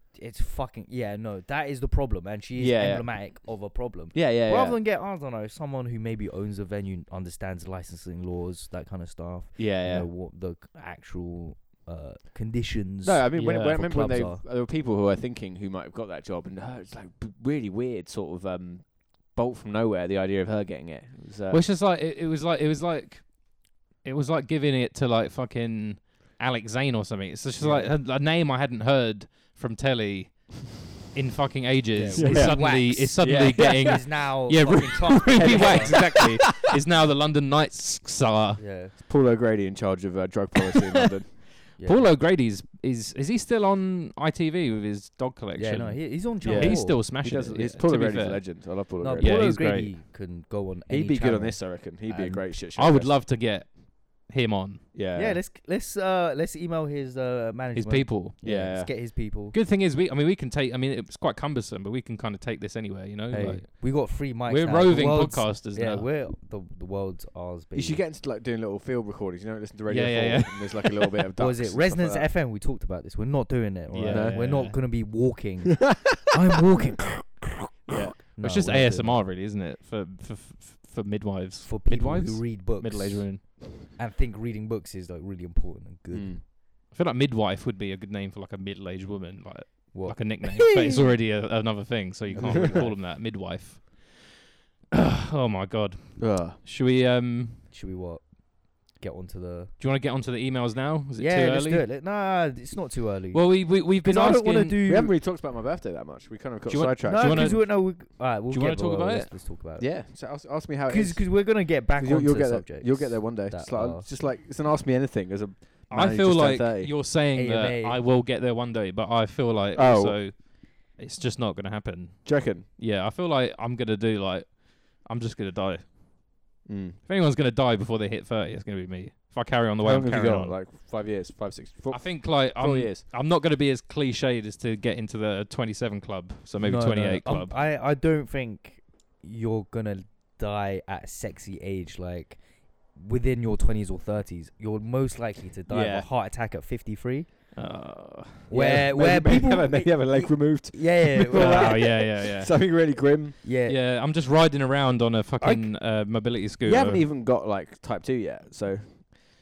it's fucking yeah. No, that is the problem, and she is Yeah, yeah. emblematic of a problem. Yeah, yeah, Rather yeah. than get, I don't know, someone who maybe owns a venue, understands licensing laws, that kind of stuff. you yeah, know, yeah. what the c- actual uh, conditions. No, I mean, when, Yeah. when For I remember when they clubs there were people who are thinking who might have got that job, and uh, it's like b- really weird, sort of um, bolt from nowhere. The idea of her getting it. It was, uh, Well, it's just like it, it was like it was like it was like giving it to like fucking Alex Zane or something. It's just like a, a name I hadn't heard from telly in fucking ages. Yeah, It's yeah. suddenly Wax. it's suddenly Yeah. getting is now Yeah, fucking Trump Ruby head Wax cover. exactly is now the London Knights star. Yeah, Paul O'Grady in charge of uh, drug policy in London. yeah. Paul O'Grady's is is he still on ITV with his dog collection? Yeah, no, he, he's on Yeah. Channel he's four. still He smashing does, it. he's yeah, Paul to be O'Grady's a fair. legend. I love Paul No, O'Grady. Yeah, Paul he's great. O'Grady can go on. any He'd be good channel. on this, I reckon. He'd be a And great shit show. I would guest. love to get him on Yeah. Yeah, let's let's uh let's email his uh management. his people. Yeah. let's get his people. Good thing is we I mean we can take I mean it's quite cumbersome, but we can kind of take this anywhere, you know? Hey, like- we got free mics. We're now. The roving world's- podcasters Yeah, now. we're the the world's ours. Baby. You should get into like doing little field recordings. You know, listen to Radio Yeah, yeah, 4 yeah. and there's like a little bit of What ducks was it and stuff Resonance like that. FM? We talked about this. We're not doing it. Right? Yeah. We're No. not going to be walking. I'm walking. Yeah. No, it's just we're not doing ASMR, really, isn't it? For for, for, for midwives. for people midwives? who read books Middle aged women. and think reading books is like really important and good. Mm. I feel like midwife would be a good name for like a middle aged woman, like What? like a nickname. but it's already a, another thing, so you can't really call them that. Midwife. oh my god. Ugh. Should we um Should we what? Get onto the do you want to get ononto the emails now? Is it yeah. too let's early? do it. Let- Nah, it's not too early. Well we, we we've been 'Cause I don't asking want to do. We haven't really talked about my birthday that much. We kind of got Do you want- sidetracked. no, Do you wanna- 'cause we no. We, all right, we'll Do you wanna get- talk well, about let's, it? Let's talk about it. Yeah, so ask, ask me how it Because is. because we're gonna get back 'Cause you'll, onto you'll the get there. subject. You'll get there one day. that Just like, are- just like it's an ask me anything. As a man I who's feel just turned like 30. you're saying that AMA. I will get there one day, but I feel like Oh. also it's just not gonna happen. do you reckon? Yeah, I feel like I'm gonna do like I'm just gonna die. Mm. If anyone's gonna die before they hit thirty, it's gonna be me. If I carry on the How way long I'm have you carrying got? on, Like five years, five, six, four, I think like four I'm years. I'm not gonna be as cliched as to get into the 27 club, so maybe No, no, 28 um, club. I I don't think you're gonna die at a sexy age like within your 20s or 30s you're most likely to die Yeah. of a heart attack at 53 Uh, where Yeah, where maybe, people maybe, have a leg removed. yeah yeah, oh, Well, yeah, that- yeah, yeah. Something really grim. yeah. yeah, I'm just riding around on a fucking uh, mobility scooter. You haven't even got like type two yet, so